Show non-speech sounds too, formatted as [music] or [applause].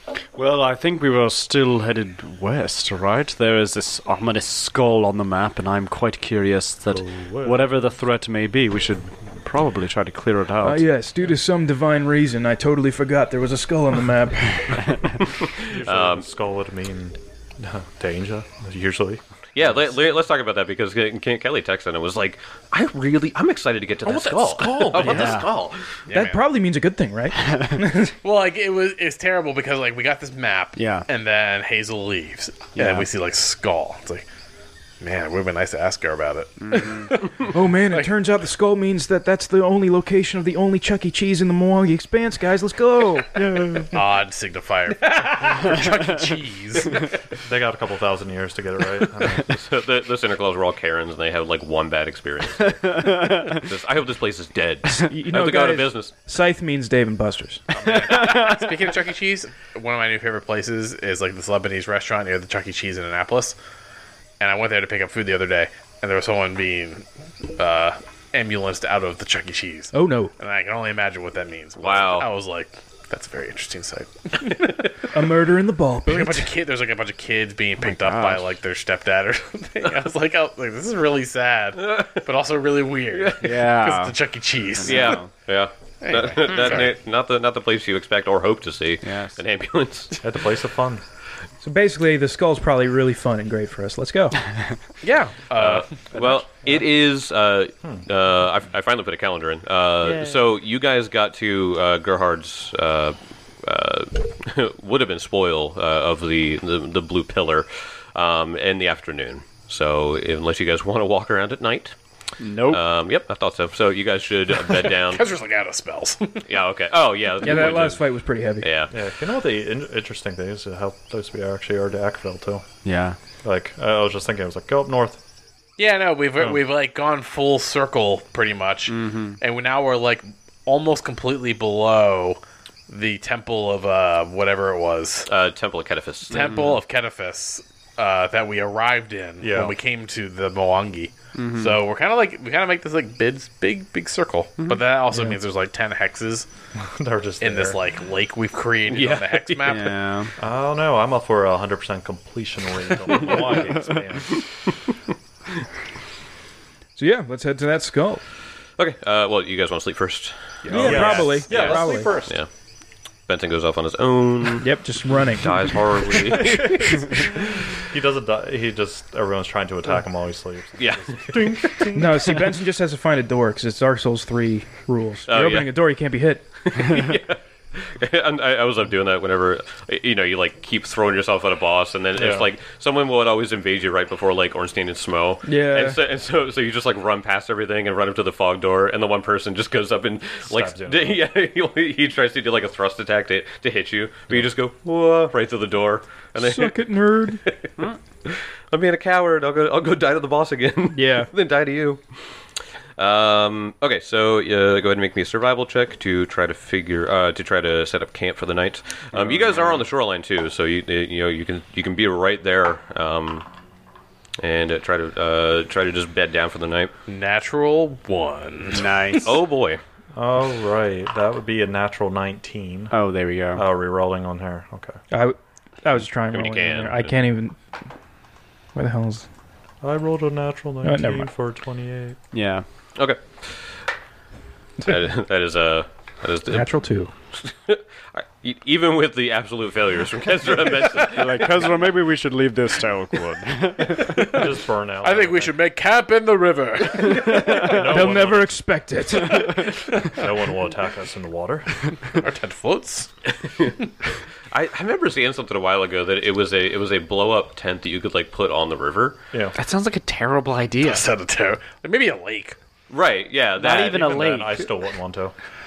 Well, I think we were still headed west, right? There is this ominous skull on the map, and I'm quite curious that well. whatever the threat may be, we should probably try to clear it Ah, out. yes, due to some divine reason, I totally forgot there was a skull on the map. um, skull would mean [laughs] danger usually. Yeah. Let, us talk about that because Ke- Ke- Kelly texted and was like, "I really, I'm excited to get to that skull. [laughs] I want that skull. that probably means a good thing, right? Well, like it was it's terrible because like we got this map, Yeah. and then Hazel leaves, and Yeah. then we see like skull. It's like. Man, it would have been nice to ask her about it. Mm. oh man, it turns out the skull means that that's the only location of the only Chuck E. Cheese in the Milwaukee Expanse, guys. Let's go. Odd signifier [laughs] for Chuck E. Cheese. They got a couple thousand years to get it right. I don't know. So the, the Santa Claus were all Karens and they have like one bad experience. [laughs] Just, I hope this place is dead. You I know, have to go out of guys, business. Scythe means Dave and Buster's. Speaking of Chuck E. Cheese, one of my new favorite places is like this Lebanese restaurant near the Chuck E. Cheese in Annapolis. And I went there to pick up food the other day, and there was someone being uh, ambulanced out of the Chuck E. Cheese. Oh no, And I can only imagine what that means. But Wow. I was like, that's a very interesting sight. a murder in the ball. There's like a bunch of kid. There's like a bunch of kids being picked up by Oh gosh. like their stepdad or [laughs] something. I was like, oh, like, this is [laughs] really sad, but also really weird. it's Yeah. the Chuck E. Cheese. Yeah, yeah. Anyway, That- that- sorry. not the not the place you expect or hope to see. Yes. An ambulance. At the place of fun. [laughs] So basically, the skull's probably really fun and great for us. Let's go. [laughs] yeah. Uh, well, it is. Uh, Hmm. uh, I, I finally put a calendar in. Uh, so you guys got to uh, Gerhard's. Uh, uh, [laughs] would have been spoil uh, of the, the the blue pillar um, in the afternoon. So unless you guys want to walk around at night, [laughs] Nope. um, yep, I thought so. So you guys [laughs] should bed down. Ezra's like out of spells. [laughs] yeah, okay. Oh yeah, Yeah, that last fight was pretty heavy. Yeah, Yeah, you know the in- interesting thing is how close we are actually are to Ackville too. yeah. Like I I was just thinking, I was like, go up north. Yeah, no, we've we've like gone full circle pretty much, and we, now we're like almost completely below the temple of uh, whatever it was, uh, Temple of Cataphys. temple of Ketifus, uh, that we arrived in Yeah. when we came to the Moangi. So we're kind of like we kind of make this like big big big circle, but that also means there's like ten hexes [laughs] They're just in this there. like lake we've created on the hex map. [laughs] Yeah. I don't know. I'm up for a 100% completion rate on the Milwaukee expanse. So yeah, let's head to that skull. Okay. Uh, well, you guys want to sleep first? Oh, Yeah, probably. Yeah, Yeah, let's probably. sleep first. Yeah. Benson goes off on his own. Yep, just running. dies horribly. He doesn't die. He just everyone's trying to attack him while he sleeps. [laughs] yeah. no, see, Benson just has to find a door because it's Dark Souls three rules. Oh, You're opening yeah. a door, you can't be hit. [laughs] and I, I was up doing that whenever you know you like keep throwing yourself at a boss, and then Yeah. it's like someone would always invade you right before like Ornstein and Smo. Yeah. and so, and so so you just like run past everything and run up to the fog door, and the one person just goes up and like [laughs] Stabs you. yeah he, he tries to do like a thrust attack to, to hit you, but you just go Whoa, right through the door, and then Suck it, nerd. I'm being a coward. I'll go. I'll go die to the boss again. [laughs] Yeah. then die to you. Um, okay, so uh, go ahead and make me a survival check to try to figure uh, to try to set up camp for the night. Um, you guys are on the shoreline too, so you you know you can you can be right there um, and uh, try to uh, try to just bed down for the night. Natural one. Nice. Oh boy, All right, that would be a natural 19. Oh, there we go. Oh, rerolling on her. Okay. I, I was trying to mean, you roll it in can, there. I but- can't even. Where the hell is? I rolled a natural never 19 mind. for 28. Yeah. okay, that is that is uh, that is Natural two. e- even with the absolute failures from Kestra and Benson. like, Kezra, maybe we should leave this to Oakwood. Just burn out. I think we should make camp in the river. [laughs] No They'll one never expect it. Will, no one will attack us in the water. Our tent floats. I, I remember seeing something a while ago that it was a it was a blow up tent that you could like put on the river. Yeah. that sounds like a terrible idea. That's not a terror. Maybe a lake. Right? Yeah. That, Not even a Even then, lake. I still wouldn't want to.